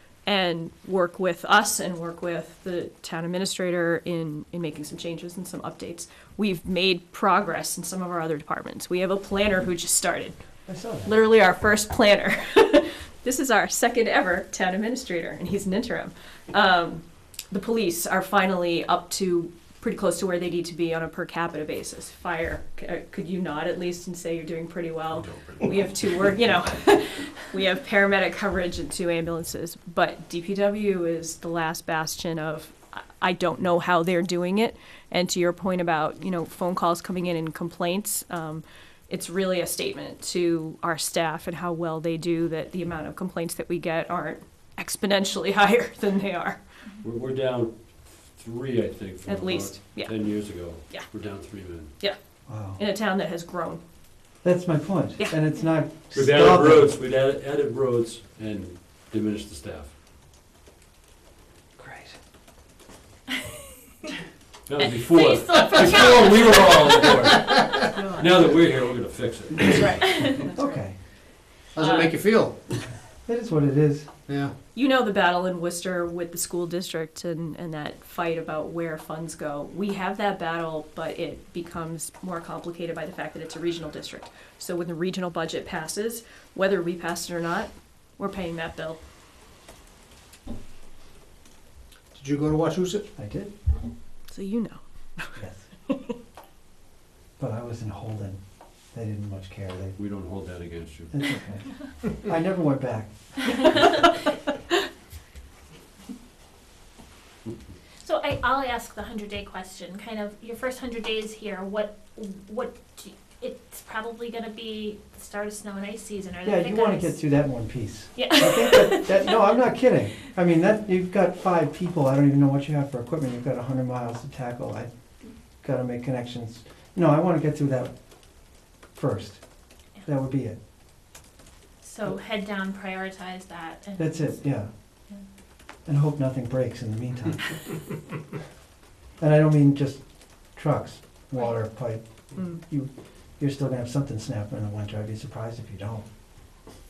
and work with us and work with the town administrator in, in making some changes and some updates. We've made progress in some of our other departments. We have a planner who just started I saw that. literally our first planner. this is our second ever town administrator, and he's an interim. Um, the police are finally up to pretty close to where they need to be on a per capita basis. Fire, c- uh, could you nod at least and say you're doing pretty well? We have two, we're, you know, we have paramedic coverage and two ambulances, but DPW is the last bastion of. I- I don't know how they're doing it, and to your point about you know phone calls coming in and complaints, um, it's really a statement to our staff and how well they do that the amount of complaints that we get aren't exponentially higher than they are. We're, we're down three, I think, from At about least, yeah. ten years ago. Yeah. We're down three men. Wow. In a town that has grown. That's my point. Yeah. And it's not We've added stopping. roads, we've added, added roads and diminished the staff. Great. That was before, you still have to before we were all on board. Now that we're here, we're gonna fix it. That's right. Okay. How does it make you feel? That is what it is. Yeah. You know the battle in Worcester with the school district and, and that fight about where funds go. We have that battle, but it becomes more complicated by the fact that it's a regional district. So when the regional budget passes, whether we pass it or not, we're paying that bill. Did you go to Wachusett? I did, So you know. yes. But I was in Holden. They didn't much care. They, We don't hold that against you. it's okay. I never went back. So I, I'll ask the hundred day question. Kind of your first hundred days here. What what do you- it's probably going to be the start of snow and ice season, or the Yeah, you thick want to ice. get through that in one piece. Yeah. I think that, that, no, I'm not kidding. I mean, that, you've got five people, I don't even know what you have for equipment, you've got a hundred miles to tackle, I gotta make connections. No, I wanna get through that first. That would be it. So head down, prioritize that. And That's it, yeah. And hope nothing breaks in the meantime. And I don't mean just trucks, water pipe, Mm. you, you're still gonna have something snap in the winter, I'd be surprised if you don't.